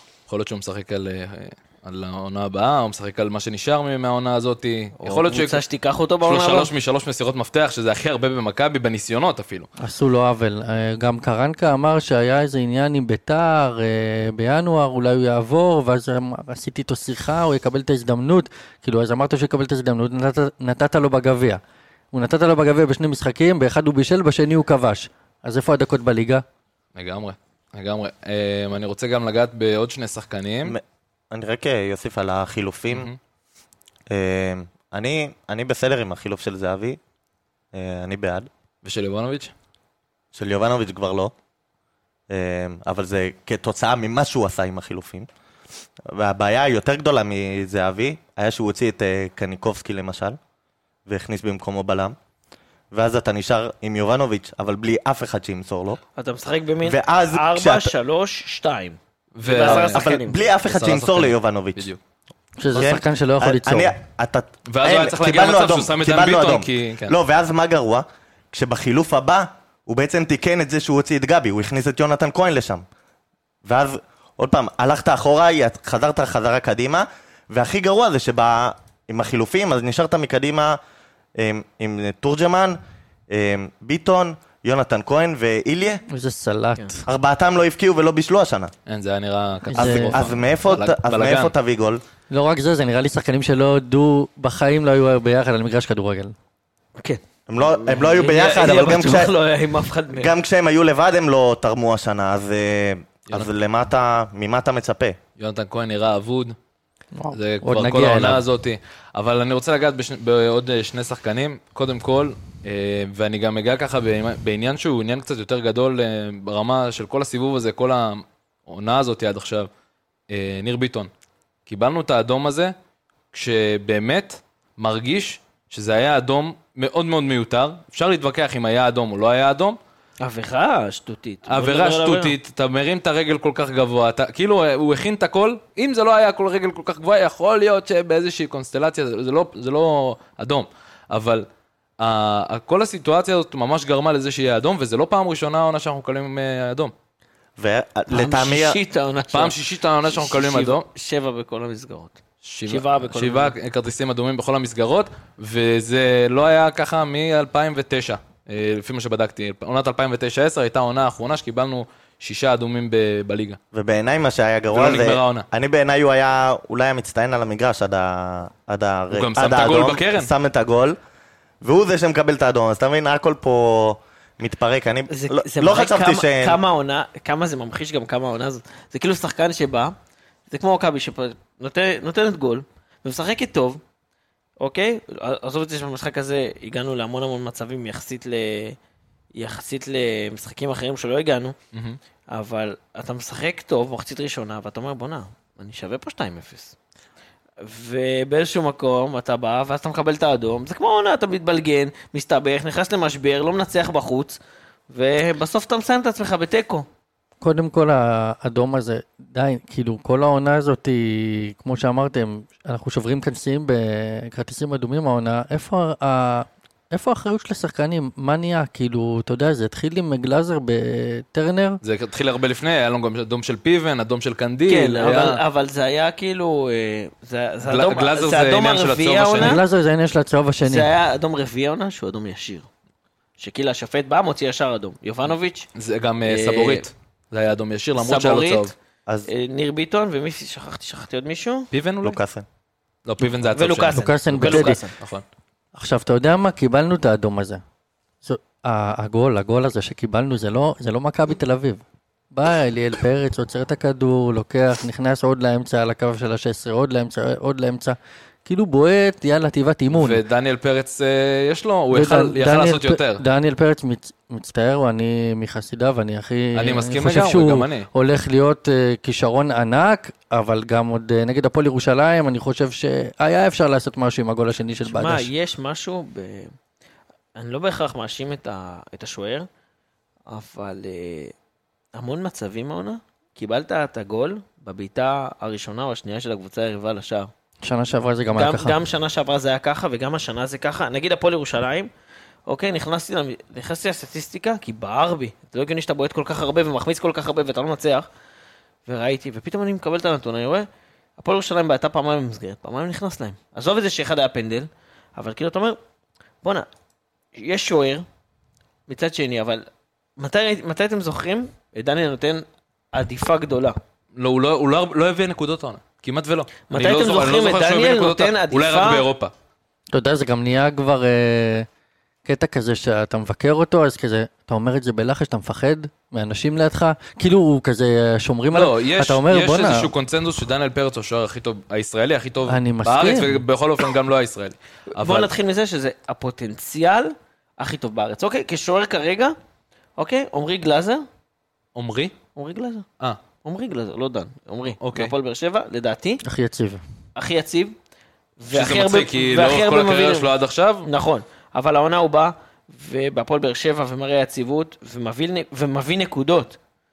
יכול להיות שהוא משחק על, אה, על העונה הבאה, הוא משחק על מה שנשאר מ- מהעונה הזאת. יכול להיות קבוצה שיש שתיקח אותו לו בעונה הבאה. שלוש משלוש מסירות מפתח, שזה הכי הרבה במכבי, בניסיונות אפילו. עשו לו עוול. אה, גם קרנקה אמר שהיה איזה עניין עם ביתר אה, בינואר, אולי הוא יעבור, ואז אמר, עשיתי איתו שיחה, הוא יקבל את ההזדמנות. כאילו, אז אמרת שהוא יקבל את ההזדמנות, נתת, נתת לו בגביע. הוא נתת לו בגביע בשני משחקים, באחד הוא בישל, בשני הוא כבש. אז איפה הדקות בליגה? לגמרי, לגמרי. אה, אני רוצה גם לגעת בעוד שני שחקנים. מ- אני רק אה, אוסיף על החילופים. אה, אני אני בסדר עם החילוף של זהבי, אה, אני בעד. ושל יובנוביץ'? של יובנוביץ' כבר לא. אה, אבל זה כתוצאה ממה שהוא עשה עם החילופים. והבעיה היותר גדולה מזהבי, היה שהוא הוציא את אה, קניקובסקי למשל, והכניס במקומו בלם. ואז אתה נשאר עם יובנוביץ', אבל בלי אף אחד שימסור לו. אתה משחק במין ואז 4, כשאתה- 3, 2. ו- בעשרה שחקנים. אבל בלי אף אחד עשרה שימסור שחקנים. ליובנוביץ'. בדיוק. שזה כן? שחקן שלא יכול אני- ליצור. אני- אתה- ואז הוא אין, היה צריך להגיע קיבלנו למצב שהוא אדום, שם את דן קיבלנו ביטון, אדום. כי- כן. לא, ואז מה גרוע? כשבחילוף הבא, הוא בעצם תיקן את זה שהוא הוציא את גבי, הוא הכניס את יונתן כהן לשם. ואז, עוד פעם, הלכת אחורה, י- חזרת חזרה קדימה, והכי גרוע זה שעם החילופים, אז נשארת מקדימה עם, עם תורג'מן, עם ביטון, יונתן כהן ואיליה. איזה סלט. ארבעתם לא הבקיעו ולא בישלו השנה. אין, זה היה נראה אז, קטסטרופה. אז, מאיפה, בלג- ת- אז בלגן. מאיפה תביא גול? לא רק זה, זה נראה לי שחקנים שלא הודו, בחיים לא היו ביחד על מגרש כדורגל. כן. הם לא, הם לא היו ביחד, אבל גם כשה... בטוח לא היה עם אף אחד מהם. גם כשהם היו לבד הם לא תרמו השנה, אז, אה, אז יונתן. למה אתה, ממה אתה מצפה? יונתן כהן נראה אבוד. זה עוד כבר נגיע כל העונה אליו. הזאת. אבל אני רוצה לגעת בשני- בעוד אה, שני שחקנים. קודם כל, אה, ואני גם אגע ככה בעני- בעניין שהוא עניין קצת יותר גדול אה, ברמה של כל הסיבוב הזה, כל העונה הזאת עד עכשיו. אה, ניר ביטון, קיבלנו את האדום הזה, כשבאמת מרגיש שזה היה אדום מאוד מאוד מיותר. אפשר להתווכח אם היה אדום או לא היה אדום, עבירה שטותית. בוא נדבר עבירה על שטותית, אתה מרים את הרגל כל כך גבוה, אתה, כאילו אה, הוא הכין את הכל, אם זה לא היה כל רגל כל כך גבוהה, יכול להיות שבאיזושהי קונסטלציה, זה זה לא, זה לא אדום, אבל אה, ה- ה- כל הסיטואציה הזאת ממש גרמה לזה שיהיה אדום, וזה לא פעם ראשונה העונה שאנחנו מקבלים אה, אדום. ולטעמי... פעם שישית העונה פעם שלו. שישית העונה שאנחנו מקבלים שבע- אדום, שבע בכל המסגרות. שבעה בכל שבעה כרטיסים אדומים בכל המסגרות, וזה לא היה ככה מ-2009, אה, לפי מה שבדקתי. עונת 2009-2010 הייתה העונה האחרונה שקיבלנו שישה אדומים ב- בליגה. ובעיניי מה שהיה גרוע ולא לא, נגמרה העונה. אני בעיניי הוא היה אולי המצטיין על המגרש עד ה... עד ה... הוא גם עד שם את הגול האדום, בקרן. שם את הגול, והוא זה שמקבל את האדום, אז אתה מבין, הכל פה מתפרק. אני זה, לא, זה לא מראה חשבתי כמה, ש... כמה עונה, כמה זה ממחיש גם כמה העונה הזאת. זה כאילו שחקן שבא, זה כמו מכבי שנותנת גול, ומשחקת טוב, אוקיי? עזוב את זה שבמשחק הזה הגענו להמון המון מצבים יחסית, ל... יחסית למשחקים אחרים שלא הגענו, אבל אתה משחק טוב, מחצית ראשונה, ואתה אומר, בואנה, אני שווה פה 2-0. ובאיזשהו מקום אתה בא ואז אתה מקבל את האדום, זה כמו עונה, אתה מתבלגן, מסתבך, נכנס למשבר, לא מנצח בחוץ, ובסוף אתה מסיים את עצמך בתיקו. כן, קודם כל, האדום הזה, די, כאילו, כל העונה הזאת היא, כמו שאמרתם, אנחנו שוברים כאן שיאים בכרטיסים אדומים העונה, איפה ה- ה... איפה האחריות של השחקנים? מה נהיה? כאילו, אתה יודע, זה התחיל עם גלאזר בטרנר, זה התחיל הרבה לפני, היה לנו גם אדום של פיבן, אדום של קנדיל. כן, היה- אבל, אבל זה היה כאילו, אה, זה, זה גל- אדום, גלאזר זה זה אדום עניין של הרביעי הצהוב השני. העונה, גלאזר זה העניין של הצהוב השני. זה היה אדום רביעי העונה שהוא אדום ישיר. שכאילו השופט בא, מוציא ישר אדום. יובנוביץ', זה גם אה, אה, סבורית. זה היה אדום ישיר, למרות שהיה לו סבורית, צהוב. אז אה, ניר ביטון, ומי שכחתי, שכחתי עוד מישהו? פיבן אולי? לוקאסן. לא, פיבן זה הצהוב ולוקאסן. שלנו. לוקאסן ולוקאסן. וטדי. נכון. עכשיו, אתה יודע מה? קיבלנו את האדום הזה. זו- ה- הגול, הגול הזה שקיבלנו, זה לא, זה לא מכבי תל אביב. בא אליאל פרץ, עוצר את הכדור, לוקח, נכנס עוד לאמצע על הקו של ה-16, עוד לאמצע, עוד לאמצע. כאילו בועט, יאללה, תיבת אימון. ודניאל פרץ, אה, יש לו, הוא ודן- יכל יכל דניאל לעשות פ- יותר. דניאל פרץ מצ- מצטער, הוא אני מחסידיו, אני הכי... אני מסכים חושב לגמרי, שהוא גם אני. הולך להיות אה, כישרון ענק, אבל גם עוד אה, נגד הפועל ירושלים, אני חושב שהיה אפשר לעשות משהו עם הגול השני של שמע, בדש. יש משהו ב... אני לא בהכרח מאשים את, ה... את השוער, אבל אה, המון מצבים העונה, קיבלת את הגול בבעיטה הראשונה או השנייה של הקבוצה היריבה לשער. שנה שעברה זה גם היה גם, ככה. גם שנה שעברה זה היה ככה, וגם השנה זה ככה. נגיד הפועל ירושלים, אוקיי, נכנסתי, למ- נכנסתי לסטטיסטיקה, כי בער בי. זה לא הגיוני שאתה בועט כל כך הרבה ומחמיץ כל כך הרבה ואתה לא מנצח. וראיתי, ופתאום אני מקבל את הנתון, אני רואה, הפועל ירושלים בעטה פעמיים במסגרת, פעמיים נכנס להם. עזוב את זה שאחד היה פנדל, אבל כאילו אתה אומר, בואנה, יש שוער, מצד שני, אבל מתי, ראיתי- מתי אתם זוכרים את דניאל נותן עדיפה גדולה? לא, הוא לא, הוא לא, לא הביא נקודות העונה. כמעט ולא. מתי אני לא אתם זוכר- אני לא זוכרים את זוכר שהוא הביא דניאל נקודות נותן העונה. עדיפה? אולי רק באירופה. אתה יודע, זה גם נהיה כבר אה, קטע כזה שאתה מבקר אותו, אז כזה, אתה אומר את זה בלחש, אתה מפחד מאנשים לידך, כאילו הוא כזה אה, שומרים עליו, לא, יש, אתה אומר, יש בואנה, איזשהו קונצנזוס שדניאל פרץ הוא השוער הכי טוב, הישראלי הכי טוב אני בארץ, מסכים. ובכל אופן גם לא הישראלי. בואו אבל נתחיל מזה שזה הפוטנציאל הכי טוב בארץ. אוקיי, כשוער כרגע, אוקיי, עמרי גלאזר, עמרי? עמרי גלאזר, אה, עמרי גלאזר, לא דן, עמרי, אוקיי. מהפועל באר שבע, לדעתי, הכי יציב. הכי יציב, שזה מצחיק, כי לאורך כל הקריירה שלו עד עכשיו, נכון, אבל העונה הוא בא, ובהפועל באר שבע, ומראה יציבות, ומביא, נ- ומביא נקודות.